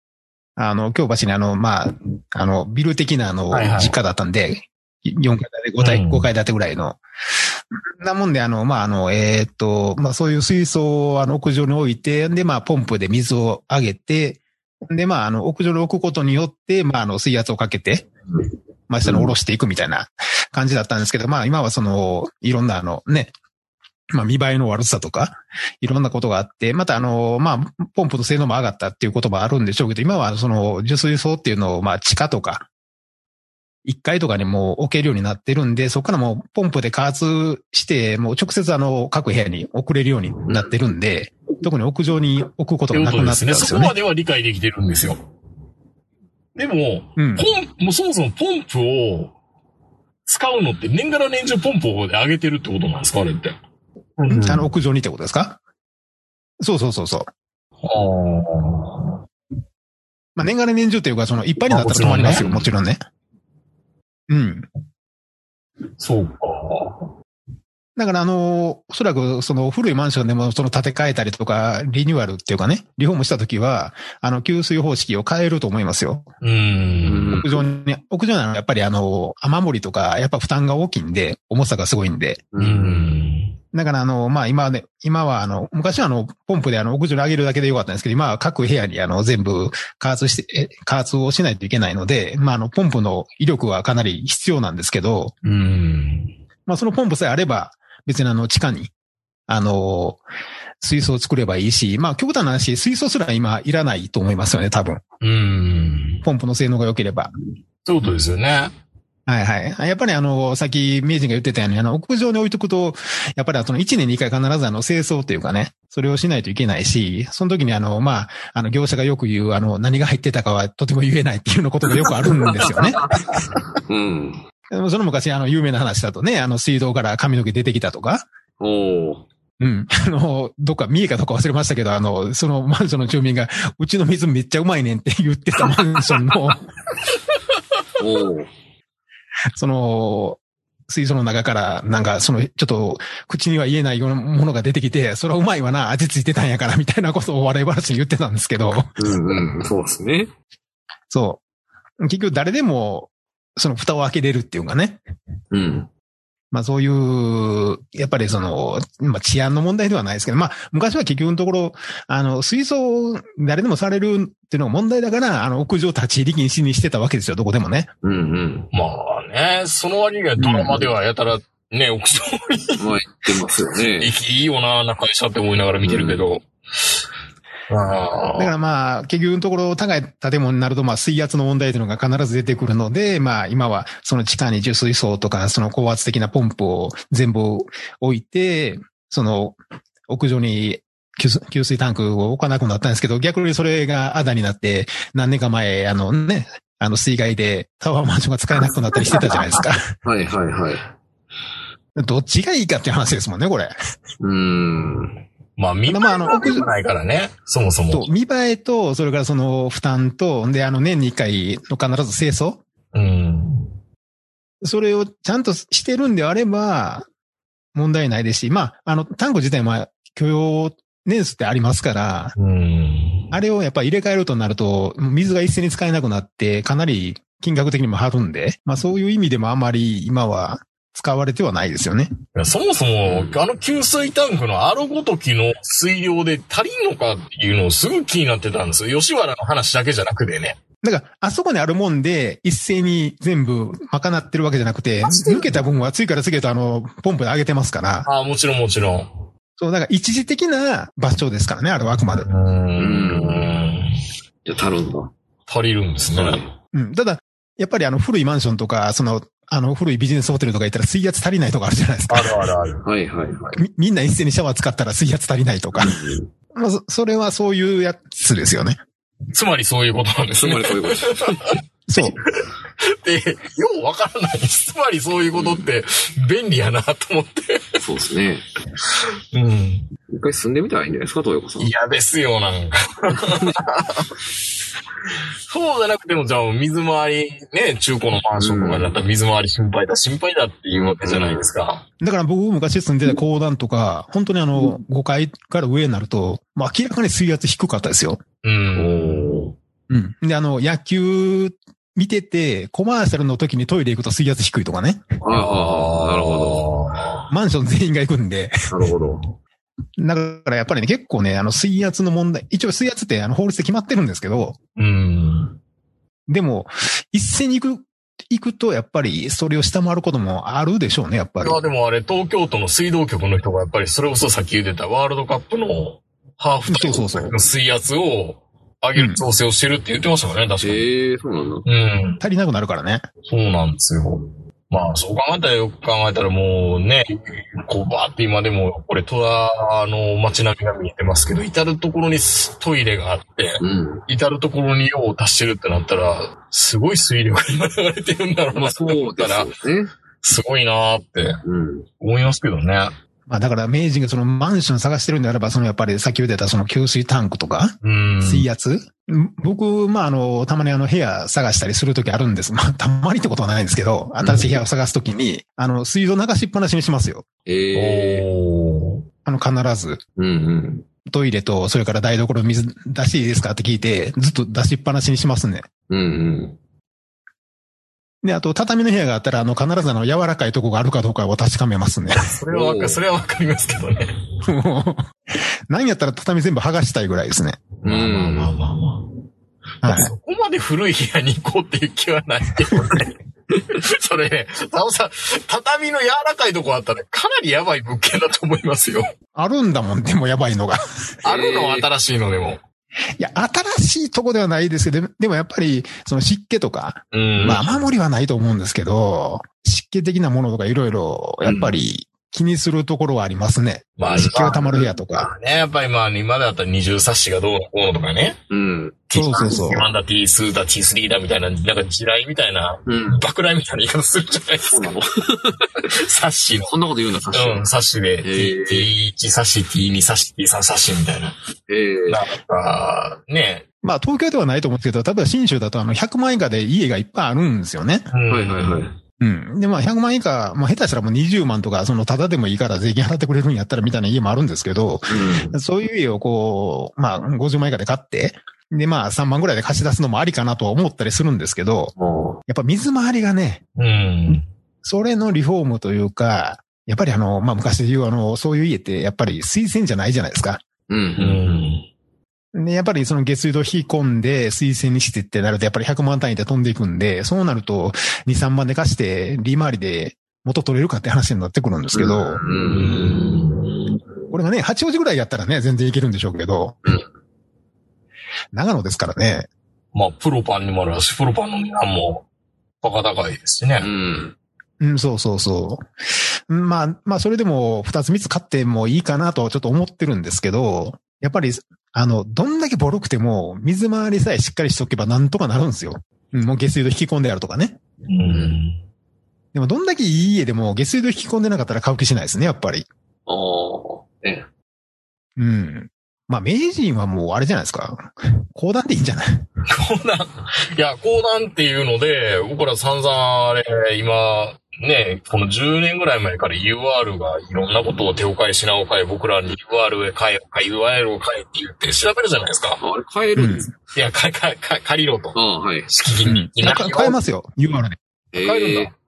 あの、京橋にあの、まあ、あの、ビル的なあの、はいはい実家だったんで、4階建て、5階、うん5階建てぐらいの。なもんで、あの、まあ、あの、えーっと、まあ、そういう水槽をあの屋上に置いて、で、まあ、ポンプで水を上げて、で、まあ、あの、屋上に置くことによって、まあ、あの、水圧をかけて、まあ、下に下ろしていくみたいな感じだったんですけど、まあ、今はその、いろんなあの、ね、まあ、見栄えの悪さとか、いろんなことがあって、またあの、まあ、ポンプの性能も上がったっていうこともあるんでしょうけど、今はその、受水槽っていうのを、まあ、地下とか、 1階とかにもう置けるようになってるんで、そこからもうポンプで加圧して、もう直接あの、各部屋に送れるようになってるんで、特に屋上に置くことというがなこくとでなったすんでね。すそよこねま。では理解できてるんですよ。でも、うん。ポンもうそもそもポンプを使うのって年がら年中ポンプを上げてるってことなんですかあれって。あの、屋上にってことですかそうそうそうそう。あまあ、年がら年中というか、その、いっぱいになったら止まりますよ、もちろんね。うん。あ、そうか。だから、あの、おそらく、その、古いマンションでも、その、建て替えたりとか、リニューアルっていうかね、リフォームしたときは、あの、給水方式を変えると思いますよ。うーん。屋上に、屋上なのはやっぱり、あの、雨漏りとか、やっぱ負担が大きいんで、重さがすごいんで。うーん。だから、あの、まあ、今はね、今は、あの、昔は、あの、ポンプで、あの、屋上に上げるだけでよかったんですけど、今は各部屋に、あの、全部、加圧して、え加圧をしないといけないので、まあ、あの、ポンプの威力はかなり必要なんですけど、うーん。まあ、そのポンプさえあれば、別にあの、地下に、あの、水槽を作ればいいし、まあ、極端な話、水槽すら今いらないと思いますよね、多分。うーん。ポンプの性能が良ければ。そういうことですよね。はいはい。やっぱりあの、さっき名人が言ってたように、あの、屋上に置いとくと、やっぱりあの、1年に1回必ずあの、清掃というかね、それをしないといけないし、その時にあの、まあ、あの、業者がよく言う、あの、何が入ってたかはとても言えないっていうようなことがよくあるんですよね。うん。でもその昔、あの、有名な話だとね、あの、水道から髪の毛出てきたとか、おー。うん。あの、どっか、三重かどっか忘れましたけど、あの、そのマンションの住民が、うちの水めっちゃうまいねんって言ってたマンションの、おー。その、水槽の中から、なんか、その、ちょっと、口には言えないようなものが出てきて、それはうまいわな、味ついてたんやから、みたいなことを笑い話に言ってたんですけど、うんうん。そうですね。そう。結局、誰でも、その、蓋を開けれるっていうかね。うん。まあそういう、やっぱりその、まあ治安の問題ではないですけど、まあ昔は結局のところ、あの、水槽を誰でもされるっていうのが問題だから、あの、屋上立ち入り禁止にしてたわけですよ、どこでもね。うんうん。まあね、その割にはドラマではやたら、ね、屋上まあ言ってますよね。行きいいよな、な会社って思いながら見てるけど。あだからまあ、結局のところ、高い建物になると、まあ水圧の問題というのが必ず出てくるので、まあ今はその地下に受水槽とか、その高圧的なポンプを全部置いて、その、屋上に給水給水タンクを置かなくなったんですけど、逆にそれがあだになって、何年か前、あのね、あの水害でタワーマンションが使えなくなったりしてたじゃない ですか。はいはいはい。どっちがいいかっていう話ですもんね、これ。うん。まあ、見まああののわけじゃないからね、そもそも。と、見栄えと、それからその負担と、で、あの年に1回の必ず清掃うん。それをちゃんとしてるんであれば、問題ないですし、まあ、あの、タンク自体も許容年数ってありますから、うん。あれをやっぱ入れ替えるとなると、水が一斉に使えなくなって、かなり金額的にも張るんで、まあそういう意味でもあまり今は使われてはないですよね。いやそもそも、あの給水タンクのあろごときの水量で足りんのかっていうのをすぐ気になってたんですよ。吉原の話だけじゃなくてね。だから、あそこにあるもんで、一斉に全部賄ってるわけじゃなくて、抜けた分は次から次へとあの、ポンプで上げてますから、ああ、もちろんもちろん。そう、だから一時的な場所ですからね、あれはあくまでう。ん。じゃ、足るんだ。足りるんですね。はうん。ただ、やっぱりあの古いマンションとか、その、あの古いビジネスホテルとか行ったら水圧足りないとかあるじゃないですあか。るあるある。はいはいはい。みみんな一斉にシャワー使ったら水圧足りないとか。まあ、そそれはそういうやつですよね。つまりそういうことなんですつねま。りそういうことです。そう。で、ようわからない。つまりそういうことって便利やなと思って。そうですね。うん。一回住んでみたらいいんじゃないですか、東横さん。嫌ですよ、なんか。そうじゃなくても、じゃあ、水回り、ね、中古のマンションとかだったら水回り心配だ、心配だっていうわけじゃないですか。だから僕昔住んでた高段とか、本当にあの、5階から上になると、まあ明らかに水圧低かったですよ。うん。おーうん。で、あの、野球見てて、コマーシャルの時にトイレ行くと水圧低いとかね。ああ、なるほマンション全員が行くんで。ど。なるほど。だからやっぱりね、結構ね、あの、水圧の問題、一応水圧ってあの法律で決まってるんですけど、うん。でも、一斉に行く、行くと、やっぱり、それを下回ることもあるでしょうね、やっこぱれり。はでもあれ、東京都の水道局の人がやっぱり、それこそさっき言ってたワールドカップのハーフタイそうそうそうムの水圧を上げる調整をしてるって言ってましたからね、確かに。ええそうなんだ。うん。足りなくなるからね。そうなんですよ。まあ、そう考えたらよく考えたらもうね、こうバーって今でも、これ戸田の街並みが見えてますけど、至るところにトイレがあって、うん。至るところに用を足してるってなったら、すごい水量が今流れてるんだろうまなあとそ思っうでたら、すよね。すごいなーってうん。思いますけどね。まあだから明治がそのマンション探してるんであれば、そのやっぱりさっき言ってたその給水タンクとか、うん。水圧、僕、まああの、たまにあの部屋探したりするときあるんです。まあ たまにってことはないんですけど、新しい部屋を探すときに、あの、水道流しっぱなしにしますよ。ええおーあの、必ず。うんうん。トイレと、それから台所水出していいですかって聞いて、ずっと出しっぱなしにしますね。うんうん。で、あと、畳の部屋があったら、あの、必ずあの、柔らかいとこがあるかどうかを確かめます ね。それはわおーか、それはわかりますけどね。もう何やったら畳全部剥がしたいぐらいですね。うんまあまあまあまあまあ。はい。そこまで古い部屋に行こうっていう気はないけどね。それね、タオさん、畳の柔らかいとこあったらかなりやばい物件だと思いますよ。あるんだもん、でもやばいのが。あるのは新しいのでも。いや、新しいとこではないですけど、でもやっぱり、その湿気とか、うんまあ、雨漏りはないと思うんですけど、湿気的なものとかいろいろ、やっぱり気にするところはありますね。まあ湿気が溜まる部屋とか。まあね、やっぱりまあ、今だったら二重冊子がどうのこうのとかね。うん。そうそうそう T1 だ、T2 だ、T3 だみたいな、なんか地雷みたいな、うん。爆雷みたいな言い方するじゃないですそうか な。の冊子の。そんなこと言うんだ、確かうん、冊子で、へ T1 冊子、T2 冊子、T3 冊子みたいな。ええなんか、ね。まあ、東京ではないと思うんですけど、例えば新州だとあの、100万以下で家がいっぱいあるんですよね。うんはいはいはい。うん。で、まあ、100万以下、まあ、下手したらもう20万とか、その、ただでもいいから税金払ってくれるんやったらみたいな家もあるんですけど、そういう家をこう、まあ、50万以下で買って、で、まあ、3万ぐらいで貸し出すのもありかなとは思ったりするんですけど、うん。もやっぱ水回りがね、うん。それのリフォームというか、やっぱりあの、まあ、昔で言うあの、そういう家って、やっぱり水洗じゃないじゃないですか。う。うんう。ん。で、やっぱりその下水道引き込んで水洗にしてってなると、やっぱり100万単位で飛んでいくんで、そうなると、2、3万で貸して、利回りで元取れるかって話になってくるんですけど、うん。これがね、八王子ぐらいやったらね、全然いけるんでしょうけど、うん長野ですからね。まあ、プロパンにもあるし、プロパンの値段も、バカ高いですしねう。ん。うん、そうそうそう。うんまあ、まあ、それでも、二つ三つ買ってもいいかなと、ちょっと思ってるんですけど、やっぱり、あの、どんだけボロくても、水回りさえしっかりしとけばなんとかなるんですよ。うんもう下水道引き込んであるとかね。うん。でも、どんだけいい家でも、下水道引き込んでなかったら買う気しないですね、やっぱり。ああ。えうん。まあ、名人はもう、あれじゃないですか。高段でいいんじゃない講談、いや、講談っていうので、僕ら散々あれ、今、ね、この10年ぐらい前から UR がいろんなことを手を変え品を変え、僕らに UR へ変え、UR を変えって言って調べるじゃないですか。あれ、変えるんですかいや、変え、変え、変え借りろと。ああ、はい。敷金に。か買えますよ。UR で。え変えるんだ。